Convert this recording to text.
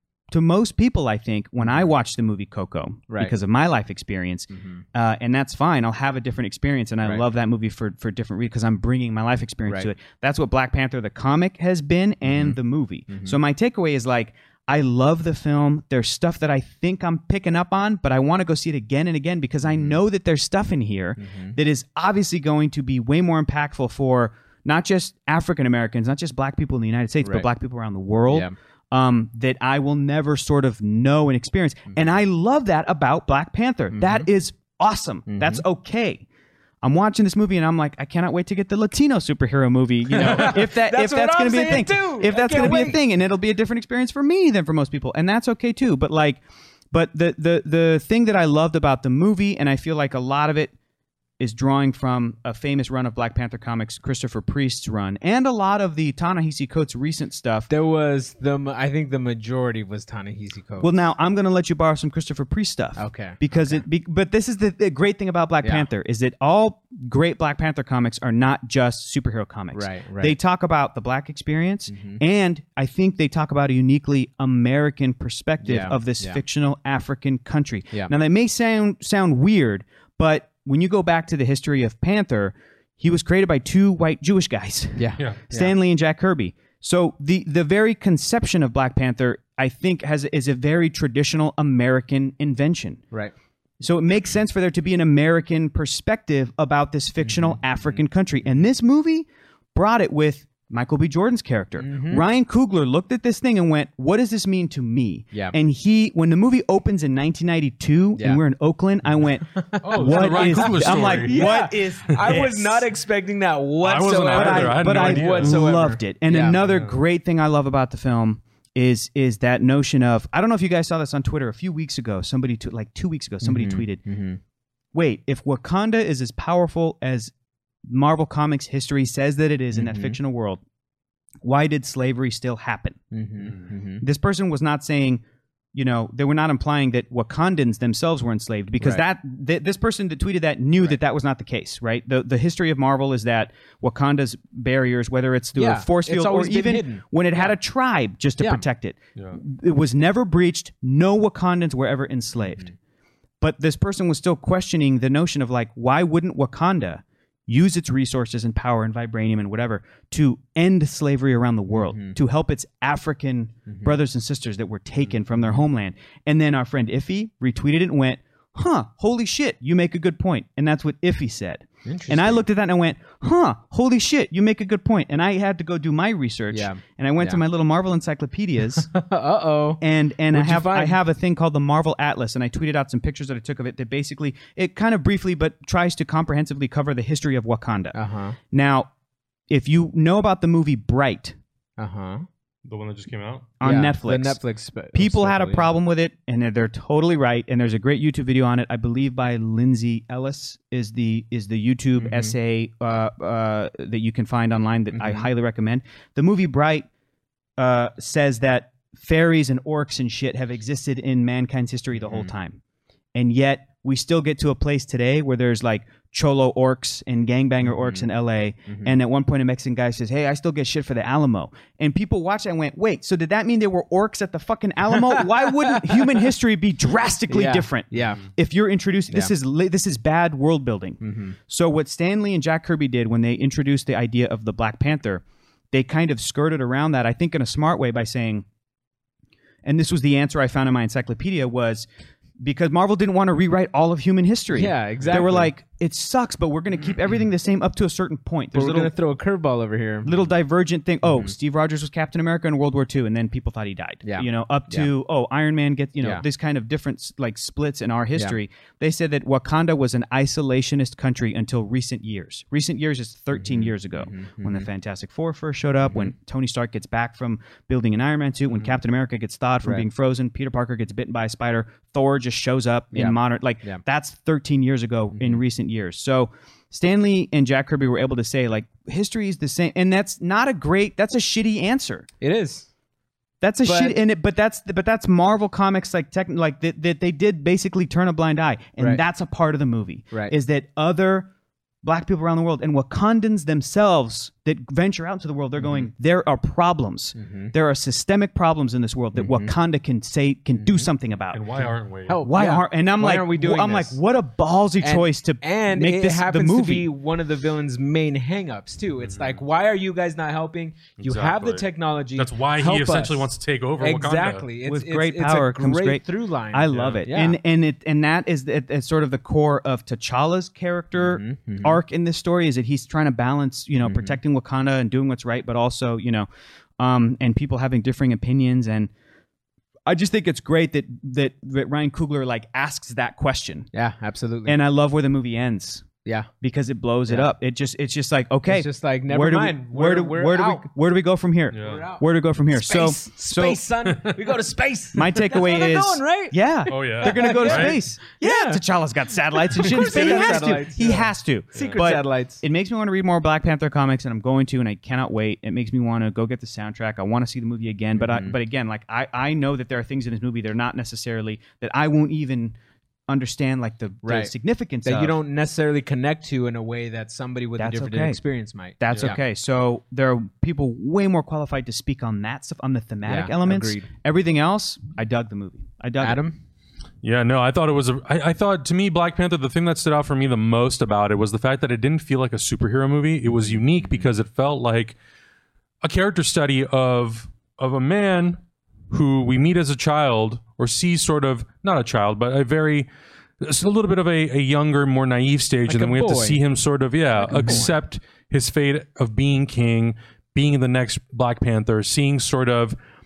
to most people, I think, when I watch the movie Coco Right. because of my life experience, Mm-hmm. uh, and that's fine. I'll have a different experience, and I Right. love that movie for for different reasons because I'm bringing my life experience Right. Mm-hmm. to it. That's what Black Panther the comic has been and the movie. So my takeaway is like. I love the film. There's stuff that I think I'm picking up on, but I want to go see it again and again because Mm-hmm. I know that there's stuff in here that is obviously going to be way more impactful for not just African Americans, not just black people in the United States, Right. but black people around the world Yeah. um, that I will never sort of know and experience. Mm-hmm. And I love that about Black Panther. That is awesome. Mm-hmm. That's okay. I'm watching this movie and I'm like, I cannot wait to get the Latino superhero movie. You know, if that if That's what that's going I'm to be a thing, saying too. if I that's can't going to be a wait. thing, and it'll be a different experience for me than for most people, and that's okay too. But like, but the the the thing that I loved about the movie, and I feel like a lot of it is drawing from a famous run of Black Panther comics, Christopher Priest's run, and a lot of the Ta-Nehisi Coates recent stuff. There was the m- I think the majority was Ta-Nehisi Coates. Well, now I'm going to let you borrow some Christopher Priest stuff. Okay, Because it, be, but this is the, the great thing about Black Yeah. Panther is that all great Black Panther comics are not just superhero comics. Right, right. Mm-hmm. They talk about the Black experience, and I think they talk about a uniquely American perspective Yeah, of this yeah. fictional African country. Yeah. Now that may sound sound weird, but when you go back to the history of Panther, he was created by two white Jewish guys. yeah. Yeah. Stanley and Jack Kirby. So the the very conception of Black Panther, I think, has is a very traditional American invention. Right. So it makes sense for there to be an American perspective about this fictional Mm-hmm. African country. And this movie brought it with Michael B. Jordan's character. Mm-hmm. Ryan Coogler looked at this thing and went, What does this mean to me? Yeah. And he, when the movie opens in 1992 Yeah. and we're in Oakland, I went, Oh, What Ryan is- Coogler I'm like, story. what? is I was this? not expecting that whatsoever. Mm-hmm. wasn't either. I had but no I idea. Whatsoever. loved it. And Yeah. another great thing I love about the film is is that notion of I don't know if you guys saw this on Twitter a few weeks ago. Somebody tw- like two weeks ago, somebody Mm-hmm. tweeted, "Wait, if Wakanda is as powerful as Marvel Comics history says that it is in that fictional world, why did slavery still happen?" Mm-hmm. This person was not saying. You know, they were not implying that Wakandans themselves were enslaved because Right. that th- this person that tweeted that knew that that was not the case, right? The the history of Marvel is that Wakanda's barriers, whether it's through Yeah, a force it's field or always been even hidden. when it had a tribe just to Yeah. protect it. Yeah. It was never breached. No Wakandans were ever enslaved. But this person was still questioning the notion of like, why wouldn't Wakanda use its resources and power and vibranium and whatever to end slavery around the world, Mm-hmm. to help its African brothers and sisters that were taken from their homeland? And then our friend Iffy retweeted it and went, huh, holy shit, you make a good point. And that's what Iffy said. Interesting. And I looked at that and I went, huh, holy shit, you make a good point. And I had to go do my research. Yeah. And I went to Yeah. my little Marvel encyclopedias uh oh. and and I What'd you have I find? have a thing called the Marvel Atlas, and I tweeted out some pictures that I took of it that basically it kind of briefly but tries to comprehensively cover the history of Wakanda. Uh Uh-huh. huh. Now, if you know about the movie Bright Uh Uh-huh. huh. The one that just came out. on Netflix, The Netflix. spe- people had a special, yeah. problem with it, and they're, they're totally right. And there's a great YouTube video on it, I believe, by Lindsay Ellis is the is the YouTube Mhm. essay uh, uh, that you can find online that I Mhm. highly recommend. The movie Bright uh, says that fairies and orcs and shit have existed in mankind's history the whole Mhm. time, and yet we still get to a place today where there's like cholo orcs and gangbanger orcs in L.A. Mhm. And at one point, a Mexican guy says, "Hey, I still get shit for the Alamo." And people watched that and went, "Wait, so did that mean there were orcs at the fucking Alamo? Why wouldn't human history be drastically Yeah. different Yeah. Mm-hmm. if you're introduced? This is li- this is bad world building." Mm-hmm. So what Stanley and Jack Kirby did when they introduced the idea of the Black Panther, they kind of skirted around that, I think, in a smart way by saying, and this was the answer I found in my encyclopedia was because Marvel didn't want to rewrite all of human history. Yeah, exactly. They were like, it sucks, but we're going to keep everything the same up to a certain point. But There's we're little gonna Mm-hmm. throw a curveball over here. little divergent thing. Oh, Steve Rogers was Captain America in World War II, and then people thought he died. Yeah. You know, up to oh, Iron Man gets you know Yeah. this kind of different s- like splits in our history. They said that Wakanda was an isolationist country until recent years. Recent years is 13 Mm-hmm. years ago when the Fantastic Four first showed up, when Tony Stark gets back from building an Iron Man suit, when Captain America gets thawed from Mm-hmm. Right. being frozen, Peter Parker gets bitten by a spider, Thor just shows up Yeah. in modern like Yeah. Mm-hmm. that's 13 years ago in recent years. So Stanley and Jack Kirby were able to say like history is the same, and that's not a great. That's a shitty answer. It is. That's a But- shit in it, but that's but that's Marvel comics like tech like that that they did basically turn a blind eye, and Right. that's a part of the movie. Right. is that other black people around the world and Wakandans themselves that venture out into the world, they're Mm-hmm. going. There are problems. Mm-hmm. There are systemic problems in this world that Mm-hmm. Wakanda can say can do something about. And why aren't we? Hell, Why Mm-hmm. oh, yeah. aren't and I'm Why like aren't we doing I'm this? like what a ballsy And- choice to and make it this happens the to movie. be one of the villain's main hangups too. It's like, why are you guys not helping? You have the Mm-hmm. Exactly. technology. That's why he Help essentially us. wants to take over. Exactly. It's, With it's- great it's power a comes great, great- through line. I love it, Yeah. and and it and that is the, it's sort of the core of T'Challa's character Mm-hmm, arc in this story is that he's trying to balance, you know, protecting Wakanda and doing what's right, but also, you know, um, and people having differing opinions, and I just think it's great that that, that Ryan Coogler like asks that question, yeah, absolutely. and I love where the movie ends yeah, because it blows it Yeah. up. It just it's just like okay, it's just like never where do mind. we where do we're, where do out. we where do we go from here? Yeah. We're out. Where do we go from here? space, so space, so son. We go to space. my takeaway they're is doing, right? yeah. Oh yeah. They're gonna go to Right? space. Yeah. T'Challa's got satellites and shit. in course space. He he has has to. satellites, He yeah. has to. Secret But satellites. It makes me want to read more Black Panther comics, and I'm going to, and I cannot wait. It makes me want to go get the soundtrack. I want to see the movie again, but I, Mm-hmm. but again, like I, I know that there are things in this movie that are not necessarily that I won't even understand, like the, the Right. significance that of. you don't necessarily connect to in a way that somebody with a That's different okay. experience might. That's Yeah. okay. So there are people way more qualified to speak on that stuff, on the thematic Yeah, elements. agreed. Everything else, I dug the movie. I dug it. Adam. Yeah, no, I thought it was. A, I, I thought to me, Black Panther, the thing that stood out for me the most about it was the fact that it didn't feel like a superhero movie. It was unique because it felt like a character study of of a man who we meet as a child or see sort of not a child, but a very it's a little bit of a, a younger, more naive stage, and a then we have to boy. see him sort of yeah accept his fate of being king, being the next Black Panther, seeing sort of